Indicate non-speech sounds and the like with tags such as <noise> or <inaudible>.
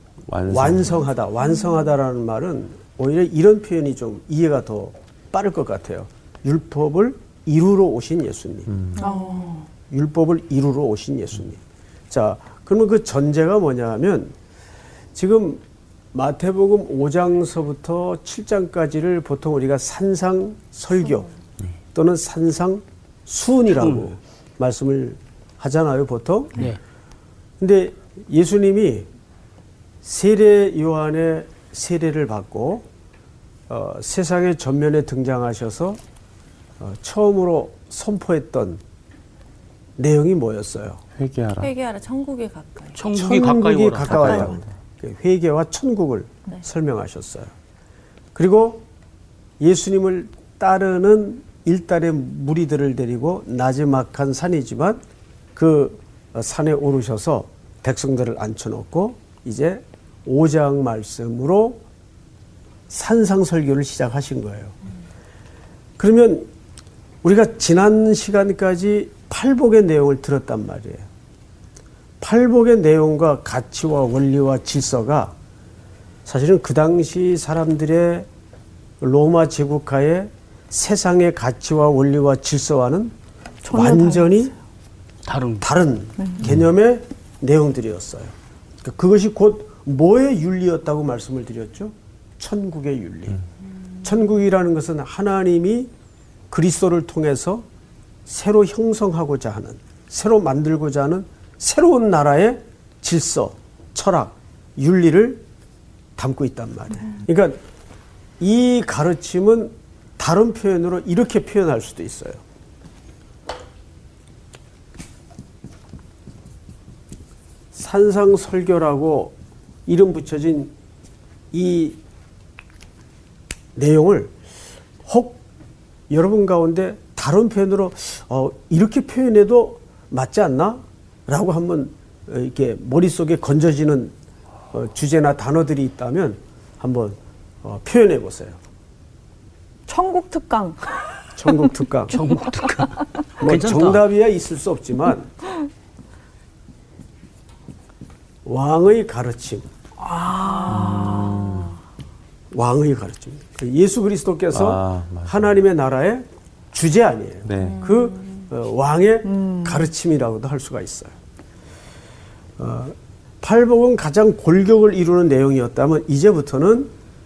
완성. 완성 하다. 완성하다라는 말은 오히려 이런 표현이 좀 이해가 더 빠를 것 같아요. 율법을 이루러 오신 예수님. 율법을 이루러 오신 예수님. 자, 그러면 그 전제가 뭐냐 하면 지금 마태복음 5장서부터 7장까지를 보통 우리가 산상 설교 또는 산상 수훈이라고 말씀을 하잖아요, 보통. 네. 근데 예수님이 세례 요한의 세례를 받고 어, 세상의 전면에 등장하셔서 어, 처음으로 선포했던 내용이 뭐였어요? 회개하라. 회개하라 천국에 가까이. 천국이 가까이 오라. 가까워요. 그 회개와 천국을 설명하셨어요. 그리고 예수님을 따르는 일달의 무리들을 데리고 나지막한 산이지만 그 산에 오르셔서 백성들을 앉혀놓고 이제 오장 말씀으로 산상설교를 시작하신 거예요. 그러면 우리가 지난 시간까지 팔복의 내용을 들었단 말이에요. 팔복의 내용과 가치와 원리와 질서가 사실은 그 당시 사람들의 로마 제국하에 세상의 가치와 원리와 질서와는 완전히 다른 다른 개념의 내용들이었어요. 그러니까 그것이 곧 뭐의 윤리였다고 말씀을 드렸죠? 천국의 윤리. 천국이라는 것은 하나님이 그리스도를 통해서 새로 형성하고자 하는, 새로 만들고자 하는 새로운 나라의 질서, 철학, 윤리를 담고 있단 말이에요. 그러니까 이 가르침은 다른 표현으로 이렇게 표현할 수도 있어요. 산상설교라고 이름 붙여진 이 내용을 혹 여러분 가운데 다른 표현으로 어, 이렇게 표현해도 맞지 않나? 라고 한번 어, 이렇게 머릿속에 건져지는 어, 주제나 단어들이 있다면 한번 어, 표현해 보세요. 천국 특강. 천국 특강. <laughs> 천국 특강. 뭐 괜찮다. 정답이야 있을 수 없지만 왕의 가르침. 왕의 가르침. 그 예수 그리스도께서 아. 하나님의 나라의 주제 아니에요. 네. 그 어, 왕의 가르침이라고도 할 수가 있어요. 어, 팔복은 가장 골격을 이루는 내용이었다면 이제부터는